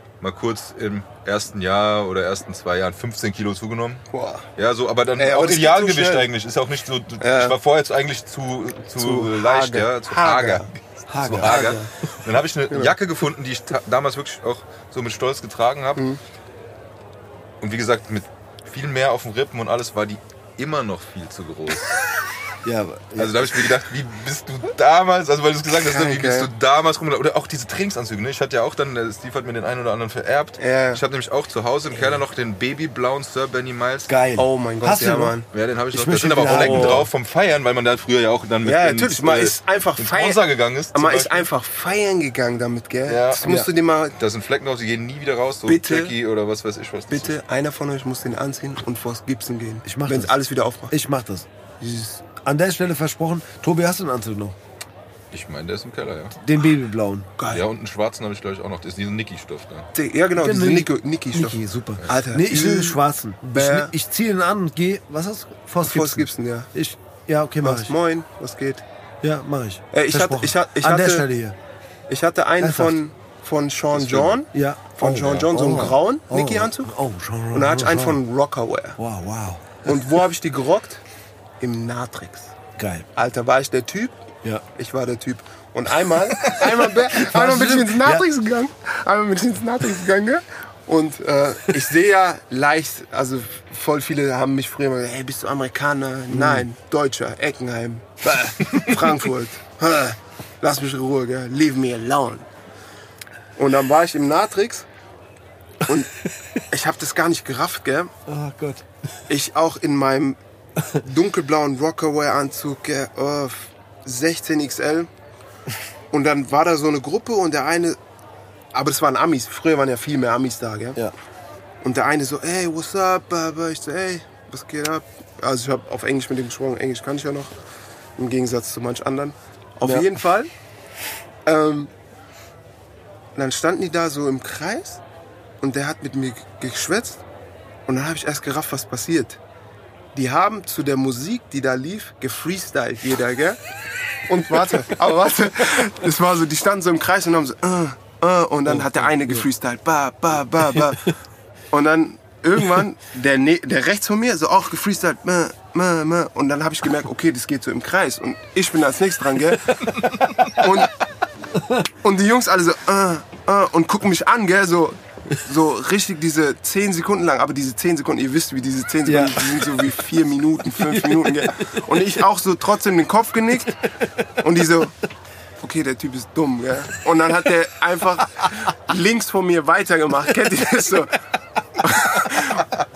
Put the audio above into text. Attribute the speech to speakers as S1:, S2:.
S1: Mal kurz im ersten Jahr oder ersten zwei Jahren 15 Kilo zugenommen.
S2: Boah.
S1: Ja, so, aber dann
S2: Ey, Äh, aber
S1: auch
S2: das geht so
S1: Idealgewicht
S2: schnell.
S1: eigentlich. Ist auch nicht so. du-
S2: Ja.
S1: Ich war vorher jetzt eigentlich zu, zu,
S2: Zu
S1: leicht,
S2: hager.
S1: ja. Zu hager.
S3: Hager.
S1: Zu hager. Dann habe ich eine
S2: Genau.
S1: Jacke gefunden, die ich ta- damals wirklich auch so mit Stolz getragen habe.
S2: Mhm.
S1: Und wie gesagt, mit viel mehr auf den Rippen und alles war die immer noch viel zu groß.
S3: Ja, aber- ja.
S1: Also da habe ich mir gedacht, wie bist du damals, also weil du es gesagt hast, ne, wie
S2: Krank,
S1: bist
S2: ey.
S1: du damals rumgelaufen? Oder auch diese Trainingsanzüge, ne? Ich hatte ja auch dann, der Steve hat mir den einen oder anderen vererbt.
S2: Ja.
S1: Ich habe nämlich auch zu Hause im Keller noch den babyblauen Sir Benny Miles
S3: geil.
S2: Oh mein Gott,
S3: Hast du
S2: ja,
S3: noch?
S2: Mann.
S1: ja, den habe ich,
S3: Ich
S1: noch. Da
S3: möchte
S1: sind aber
S3: wieder
S1: auch Lecken
S3: haben.
S1: drauf vom Feiern, weil man da früher ja auch dann mit
S2: Ja,
S1: ins,
S2: natürlich, man
S1: äh,
S2: ist einfach
S1: ins
S2: feiern-
S1: Monster gegangen ist. zum
S2: Man ist
S1: Beispiel.
S2: einfach feiern gegangen damit, gell?
S1: Ja.
S2: Das musst
S3: Ja.
S2: du dir mal.
S1: Da sind Flecken drauf, die gehen nie wieder raus. So
S2: Bitte?
S1: Jackie oder was weiß ich was. das ist.
S2: Bitte, einer von euch muss den anziehen und vors Gibson gehen.
S3: Ich mach
S2: Wenn
S3: das.
S2: alles wieder aufmacht.
S3: Ich mach das.
S2: Dieses-
S3: An der Stelle versprochen, Tobi, hast du einen Anzug noch?
S1: Ich meine, der ist im Keller, ja.
S3: Den Babyblauen.
S2: Geil.
S1: Ja, und einen schwarzen habe ich, glaube ich, auch noch. Das ist dieser Niki-Stoff da.
S2: Ja, genau, diese Nico, Niki,
S3: Niki, super.
S2: Alter.
S3: Nee, ich will den
S2: Übel.
S3: schwarzen.
S2: Bäh.
S3: Ich, ich ziehe ihn an und gehe. Was hast du? Forst
S2: Vors
S3: Gibson.
S2: Gibson, ja.
S3: Ich, ja, okay, mach
S2: Was,
S3: ich.
S2: moin, was geht?
S3: Ja, mach ich.
S2: Äh, ich hatte-
S3: Versprochen.
S2: ich hatte- ich
S3: an der
S2: hatte-
S3: Stelle hier.
S2: Ich hatte einen
S3: Ernsthaft?
S2: von, von Sean John.
S3: Ja.
S2: Von
S3: Oh,
S2: Sean
S3: ja.
S2: John, so einen
S3: Oh,
S2: grauen
S3: oh,
S2: Nike-Anzug.
S3: Oh, Sean
S2: Und dann hatte ich einen von Rockaware.
S3: Wow, wow.
S2: Und wo habe ich die gerockt? Im Natrix.
S3: Geil.
S2: Alter, war ich der Typ?
S3: Ja.
S2: Ich war der Typ. Und einmal, einmal, be- einmal bin ich ins Natrix gegangen. Einmal bin ich ins Natrix gegangen. gell? Und äh, ich sehe ja leicht, also voll viele haben mich früher mal gesagt, hey, bist du Amerikaner? Nein, Deutscher, Eckenheim, Bäh, Frankfurt. Hä, Lass mich in Ruhe, gell? leave me alone. Und dann war ich im Natrix und ich habe das gar nicht gerafft, gell?
S3: Oh Gott.
S2: ich auch in meinem dunkelblauen Rockaway-Anzug, äh, oh, 16XL. Und dann war da so eine Gruppe und der eine, aber das waren Amis, früher waren ja viel mehr Amis da, gell?
S3: Ja.
S2: Und der eine so, ey, what's up? Baba? Ich so, ey, was geht ab? Also ich habe auf Englisch mit ihm gesprochen, Englisch kann ich ja noch, im Gegensatz zu manch anderen. Auf jeden Fall. Ähm, dann standen die da so im Kreis und der hat mit mir geschwätzt und dann habe ich erst gerafft, was passiert. Die haben zu der Musik, die da lief, gefreestylt jeder, gell? Und warte, aber warte, das war so, die standen so im Kreis und haben so, äh, äh, und dann hat der eine gefreestylt, ba, ba, ba, ba. Und dann irgendwann, der, ne der rechts von mir, so auch gefreestylt, meh, meh, meh. und dann habe ich gemerkt, okay, das geht so im Kreis und ich bin als nächstes dran, gell? Und, und die Jungs alle so, äh, äh, und gucken mich an, gell, so, so richtig diese 10 Sekunden lang, aber diese 10 Sekunden, ihr wisst, wie diese 10 Sekunden,
S3: Ja.
S2: die sind so wie 4 Minuten, 5 Minuten, gell. Und ich auch so trotzdem den Kopf genickt und die so, okay, der Typ ist dumm, gell. Und dann hat der einfach links von mir weitergemacht, kennt ihr das so?